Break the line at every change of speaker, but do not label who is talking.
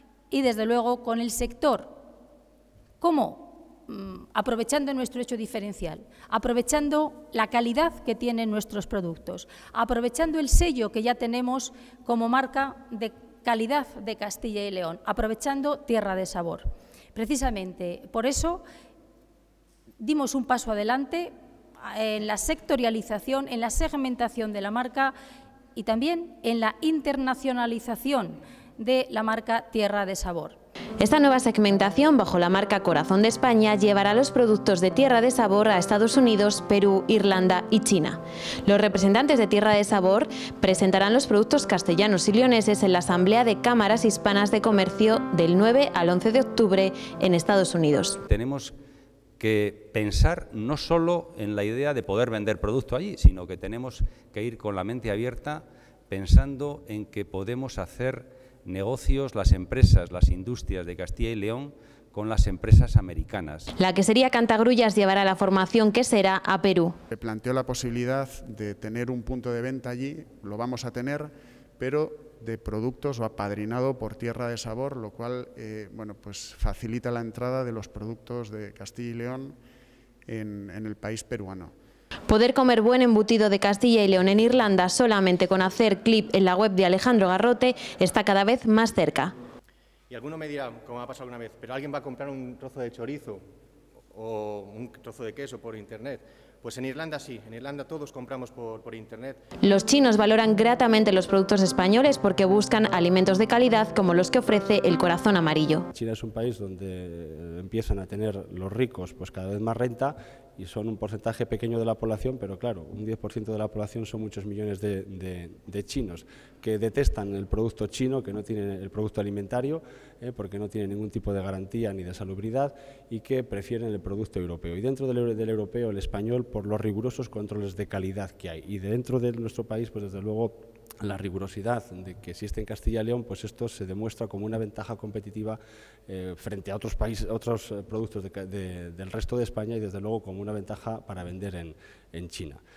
y, desde luego, con el sector. ¿Cómo? Mm, aprovechando nuestro hecho diferencial, aprovechando la calidad que tienen nuestros productos, aprovechando el sello que ya tenemos como marca de calidad de Castilla y León, aprovechando tierra de sabor. Precisamente por eso dimos un paso adelante en la sectorialización, en la segmentación de la marca y también en la internacionalización de la marca Tierra de Sabor.
Esta nueva segmentación bajo la marca Corazón de España llevará los productos de Tierra de Sabor a Estados Unidos, Perú, Irlanda y China. Los representantes de Tierra de Sabor presentarán los productos castellanos y leoneses en la Asamblea de Cámaras Hispanas de Comercio del 9 al 11 de octubre en Estados Unidos.
Tenemos que pensar no solo en la idea de poder vender producto allí, sino que tenemos que ir con la mente abierta pensando en que podemos hacer negocios las empresas, las industrias de Castilla y León con las empresas americanas.
La que sería Cantagrullas llevará la formación que será a Perú.
Se planteó la posibilidad de tener un punto de venta allí, lo vamos a tener, pero de productos o apadrinado por tierra de sabor, lo cual eh, bueno, pues facilita la entrada de los productos de Castilla y León en el país peruano.
Poder comer buen embutido de Castilla y León en Irlanda solamente con hacer clip en la web de Alejandro Garrote está cada vez más cerca.
Y alguno me dirá, como ha pasado alguna vez, pero alguien va a comprar un trozo de chorizo o un trozo de queso por internet. Pues en Irlanda sí, en Irlanda todos compramos por, por, Internet.
Los chinos valoran gratamente los productos españoles porque buscan alimentos de calidad como los que ofrece el corazón amarillo.
China es un país donde empiezan a tener los ricos pues cada vez más renta y son un porcentaje pequeño de la población, pero claro, un 10% de la población son muchos millones de, chinos que detestan el producto chino, que no tienen el producto alimentario, eh, porque no tiene ningún tipo de garantía ni de salubridad y que prefieren el producto europeo. Y dentro del, del europeo, el español, por los rigurosos controles de calidad que hay. Y dentro de nuestro país, pues desde luego la rigurosidad de que existe en Castilla y León, pues esto se demuestra como una ventaja competitiva eh, frente a otros países, otros eh, productos del resto de España y desde luego como una ventaja para vender en, en China.